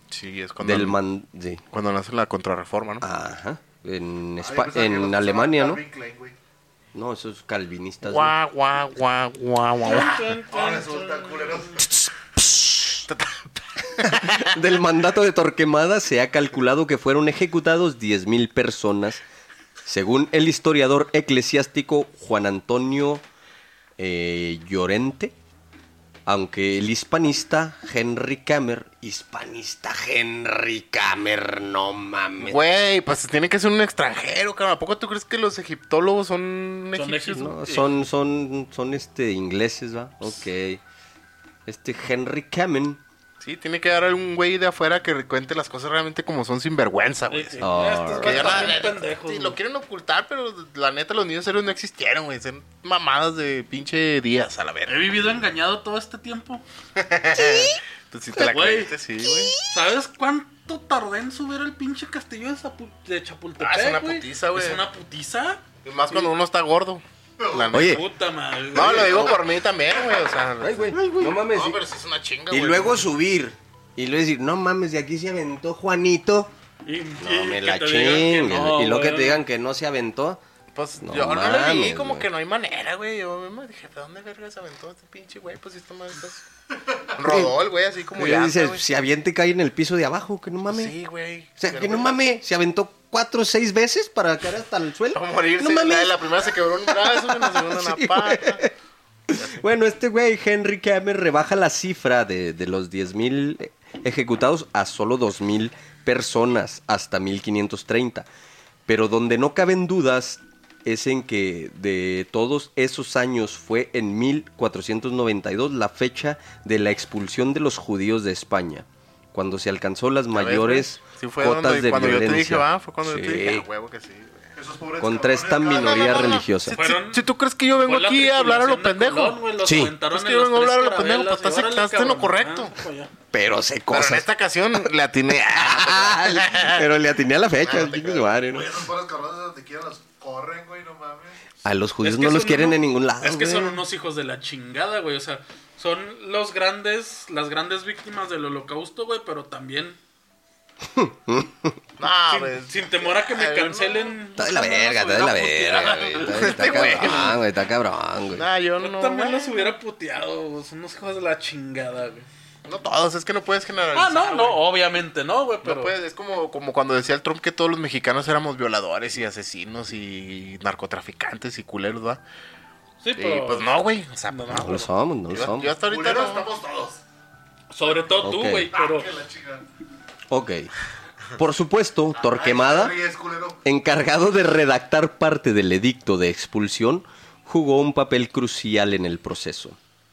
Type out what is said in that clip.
Sí, es cuando, Del man... sí. cuando nace la contrarreforma, ¿no? Ajá. En, Espa- en Alemania, ¿no? No, esos calvinistas. güey. Guau, guau, guau, guau, guau. Ahora resulta culero. Del mandato de Torquemada se ha calculado que fueron ejecutados 10.000 personas, según el historiador eclesiástico Juan Antonio eh, Llorente, aunque el hispanista Henry Kamer, hispanista Henry Kamer, no mames. Güey, pues tiene que ser un extranjero, cabrón. ¿A poco tú crees que los egiptólogos son, Son egipcios? egipcios. No, son, son, son este ingleses, ¿va? Ok. Este Henry Kamen. Sí, tiene que dar un güey de afuera que cuente las cosas realmente como son sin vergüenza, güey. Sí, sí. Estos Que la- la- pendejos, sí, lo quieren ocultar, pero la neta los niños héroes no existieron, güey. Son mamadas de pinche días a la He verga. vivido engañado todo este tiempo. Sí te la Güey. creíste, sí, güey. ¿Sabes cuánto tardé en subir el pinche castillo de, Zapu- de Chapultepec? Ah, es una putiza, güey. Es una putiza. Y más cuando uno está gordo. Oye, Puta madre. No, lo digo por mí también, güey. O sea, Ay, güey, no mames. No, pero sí es una chinga, Y güey. luego subir. Y luego decir, no mames, de aquí se aventó Juanito. Y, No y me que la te digan que chinguen. no, y luego que te digan que no se aventó. Pues No yo no lo vi, mames, como güey. que no hay manera, güey. Yo me dije, ¿de dónde verga se aventó este pinche güey? Pues si está mal. Pues... Rodó el güey así como Y ya. dices, si aviente cae en el piso de abajo, que no mames. Sí, güey. O sea, que no mames. Se aventó cuatro o seis veces para caer hasta el suelo. A morirse. No la, mames. la primera se quebró un brazo, la segunda una Sí, pata. Bueno, este güey, Henry Kamer, rebaja la cifra de, de los 10.000 ejecutados a solo 2.000 personas hasta 1530. Pero donde no caben dudas es en que de todos esos años fue en 1492 la fecha de la expulsión de los judíos de España, cuando se alcanzó las ¿Ya ves, mayores? Sí, fue cotas donde, de cuando yo violencia. te dije, va, fue cuando yo te dije, "A huevo que sí, güey. Contra esta minoría No, no, no, no. religiosa. Si, Fueron- si- si tú crees que yo vengo aquí a hablar a lo pendejo. Colón, los Sí. Es que yo vengo a hablar a lo pendejo, pues, estás- y órale, estás en lo correcto. ah, pues. Pero se Pero en cosas. esta ocasión le atiné. Pero le atiné a la fecha, madre, ¿no? Corren, güey, mames. A los judíos Es que no los quieren uno- en ningún lado. Es que son unos hijos de la chingada, güey. O sea, son los grandes, las grandes víctimas del holocausto, güey, pero también No, sin, güey. sin temor a que me no. cancelen. Está de la verga, está de la verga, güey. Está, Este cabrón, güey, está cabrón, güey. Nah, yo Yo no. también güey. los hubiera puteado, güey, son unos hijos de la chingada, güey. No todos, es que no puedes generalizar. Ah, no, no, obviamente no, güey, No pero... puedes, es como, como cuando decía el Trump que todos los mexicanos éramos violadores y asesinos y narcotraficantes y culeros, ¿va? Sí, Y pero... pues no, güey. O sea, No, pues no, lo somos, no lo Yo, somos. yo hasta ahorita no. estamos todos. Sobre todo tú, güey, pero... Ok. Por supuesto, Torquemada, encargado de redactar parte del edicto de expulsión, jugó un papel crucial en el proceso.